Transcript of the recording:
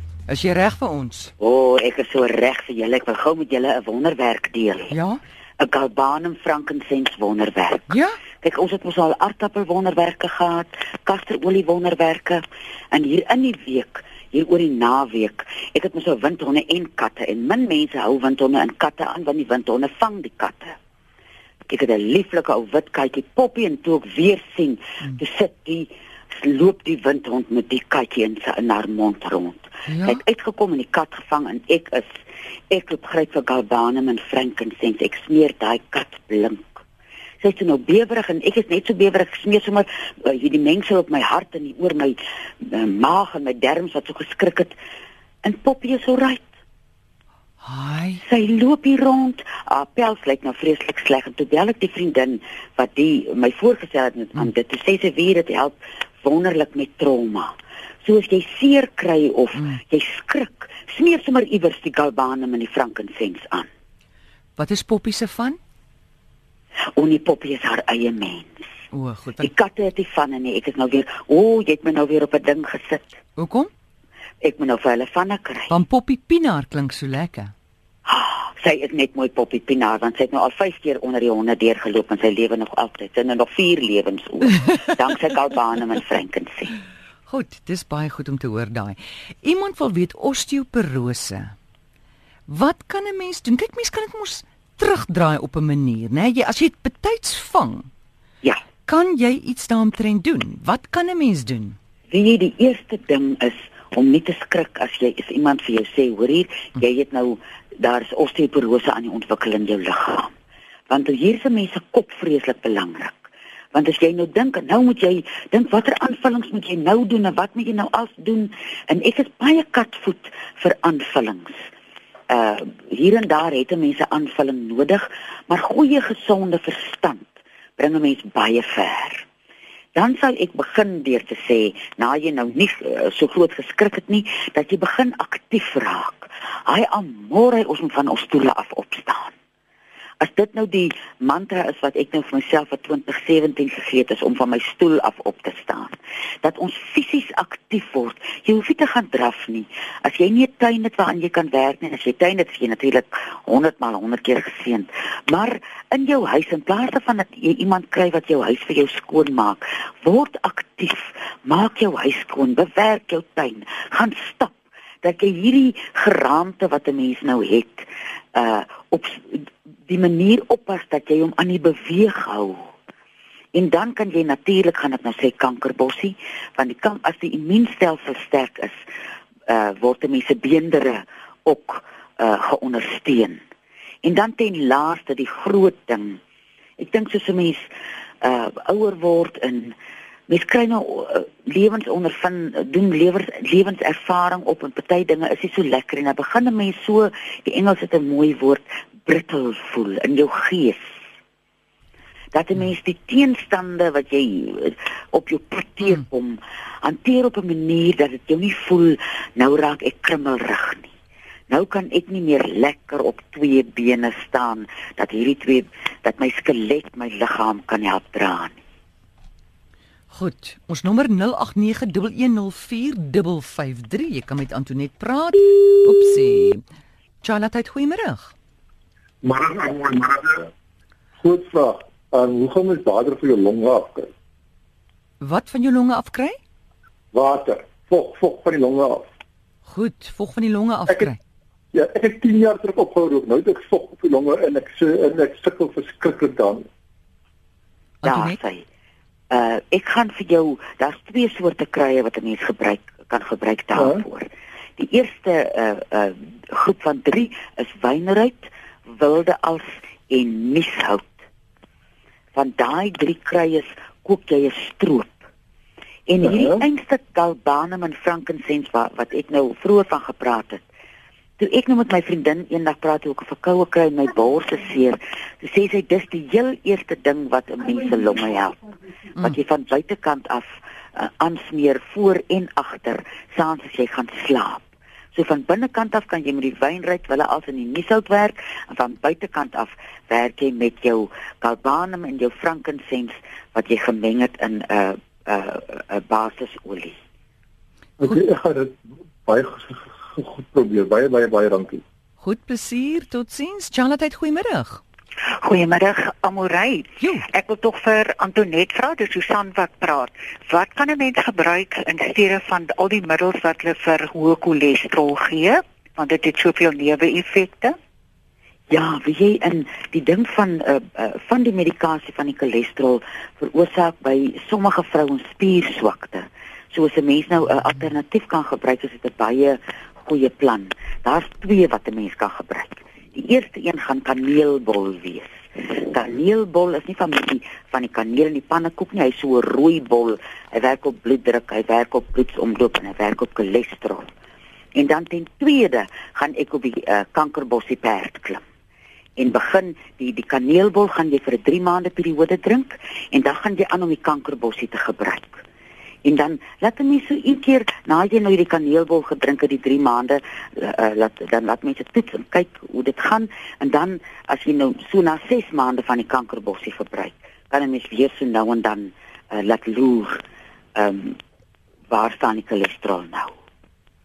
Is jy reg vir ons? O, oh, ek is so reg vir julle. Ek wil gou met julle 'n wonderwerk deel. Ja. 'n Galbanum frankincense wonderwerk. Ja. Kyk, ons het mos al aardappel wonderwerke gehad, kasterolie wonderwerke en hier in die week, hier oor die naweek, ek het mos so windhonde en katte en min mense hou windhonde en katte aan want die windhonde vang die katte. Ek het 'n lieflike ou wit katjie Poppy en toe ek weer sien, hmm. toe sit die loop die windhond met die katjie in sy in haar mond rond. Ja? Hy het uitgekom en die kat gevang en ek is ek loop gryp vir galbanum en frankincense. Ek smeer daai kat blink. Sy is nou bewerig en ek is net so bewerig smeer sommer uh, hierdie mengsel op my hart en oor my uh, maag en my darmes wat so geskrik het. En Poppy is so Hi. Sy loop hier rond. Haar pels lyk nou vreeslik sleg en toe bel ek die vriendin wat die my voorgestel het met aan dit. Sy sê sy weet dit help wonderlik met trauma. Soos jy seer kry of mm. jy skrik, smeer sommer iewers die galbanum en die frankincense aan. Wat is Poppy se van? Onie Poppy is haar eie mens. O, goed. Die katte het die van en nee, ek is nou weer, o, oh, jy het my nou weer op 'n ding gesit. Hoekom? Ek moet nou vir hulle vanne kry. Van Poppy Pinaar klink so lekker. Sy is net mooi Poppy Pinaar want sy het nou al 5 keer onder die honde deurgeloop en sy lewe nog altyd. Sy het nog 4 lewens oor. Danksy Galbanum en Frankenstein. Goed, dis baie goed om te hoor daai. Iemand wil weet osteoporose. Wat kan 'n mens doen? Kyk, mens kan dit mos terugdraai op 'n manier, né? Jy as jy dit betyds vang. Ja. Kan jy iets daaromtrent doen? Wat kan 'n mens doen? Wie jy die eerste ding is om nie te skrik as jy is iemand vir jou sê, hoor hier, jy het nou daar's osteoporose aan die ontwikkeling in jou liggaam. Want hier se kop vreeslik belangrik. Want as jy nou dink en nou moet jy dink watter aanvullings moet jy nou doen en wat moet jy nou als doen? En ek is baie katvoet vir aanvullings. Uh hier en daar het 'n mens 'n aanvulling nodig, maar goeie gesonde verstand bring 'n mens baie ver dan sal ek begin deur te sê, na jy nou nie uh, so groot geskrik het nie, dat jy begin aktief raak. Hy amore ons moet van ons stoele af opstaan. As dit nou die mantra is wat ek nou vir myself vir 2017 gegee het is om van my stoel af op te staan, dat ons fisies aktief word. Jy hoef nie te gaan draf nie. As jy nie 'n tuin het waaraan jy kan werk nie, as jy tuin het, is jy natuurlik 100 maal 100 keer geseënd. Maar in jou huis in plaas daarvan dat jy iemand kry wat jou huis vir jou skoon maak, word aktief. Maak jou huis skoon, bewerk jou tuin, gaan stap dat jy hierdie geraamte wat 'n mens nou het, uh op die manier oppas dat jy hom aan die beweeg hou. En dan kan jy natuurlik gaan ek nou sê kankerbossie, want die kan as die immuunstelsel sterk is, uh word die mense beendere ook uh geondersteun. En dan ten laaste die groot ding. Ek dink soos 'n mens uh ouer word en mens kry nou uh, lewensondervind doen lewens lewenservaring op en party dinge is nie so lekker en dan begin 'n mens so die Engels het 'n mooi woord brittel voel in jou gees. Dat 'n mens die teenstande wat jy op jou pad teekom, hmm. hanteer op 'n manier dat dit jou nie voel nou raak ek krummelrig nie. Nou kan ek nie meer lekker op twee bene staan dat hierdie twee dat my skelet my liggaam kan help dra nie. Goed, ons nommer 0891104553. Jy kan met Antoinette praat. Opsie. Charlotte, goeiemôre. Maar as ek maar maar goed vraag, en hoe gaan mens water vir jou longe afkry? Wat van jou longe afkry? Water, vog, vog van die longe af. Goed, vog van die longe afkry. Ja, ek het 10 jaar terug opgehou rook. Nou het ek vog op die longe en ek se en ek sukkel verskriklik dan. Ja, sê. Uh ek gaan vir jou, daar's twee soorte kruie wat 'n mens gebruik kan gebruik daarvoor. Ja. Die eerste uh uh groep van 3 is wynruit. Wilde als en mishout. Van daai drie kruies kook jy 'n stroop. En hierdie uh -huh. einste galbanum en frankincense wat, wat ek nou vroeër van gepraat het. Toe ek nou met my vriendin eendag praat oor 'n verkoue kry en my bors se seer, toe sê sy dis die heel eerste ding wat 'n mens se longe help. Wat jy van buitekant af uh, aansmeer voor en agter, saans as jy gaan slaap. So van binnekant af kan jy met die wynryk wille als in die niesout werk en van buitekant af werk jy met jou galbanum en jou frankincense wat jy gemeng het in 'n uh, 'n uh, 'n uh, basisolie. Ek ja, dit baie goed, goed probeer. Baie baie baie dankie. Goed plesier, totsiens. Charlotte, goeiemôre. Goeiemiddag Amorey. Ek wil tog vir Antoinette vra, dis Susan wat praat. Wat kan 'n mens gebruik in steede van al die middels wat hulle vir hoë cholesterol gee? Want dit het soveel neeweffekte. Ja, wie jy in die ding van uh, uh, van die medikasie van die cholesterol veroorsaak by sommige vrouens spierswakte. So as 'n mens nou 'n alternatief kan gebruik, is dit 'n baie goeie plan. Daar's twee wat 'n mens kan gebruik. Die eerste een gaan kaneelbol wees. Kaneelbol is nie van die van die kaneel in die pannekoek nie, hy's so 'n rooi bol. Hy werk op bloeddruk, hy werk op bloedsomloop en hy werk op cholesterol. En dan ten tweede gaan ek op die uh, kankerbossie perd klim. En begin die die kaneelbol gaan jy vir 'n 3 maande periode drink en dan gaan jy aan om die kankerbossie te gebruik. En dan laat mense so een keer na jy nou die kaneelbol gedrink het die 3 maande uh, laat dan laat mense toets en kyk hoe dit gaan en dan as jy nou so na 6 maande van die kankerbossie gebruik, kan 'n mens weer so nou en dan uh, laat loer ehm um, waar staan die cholesterol nou?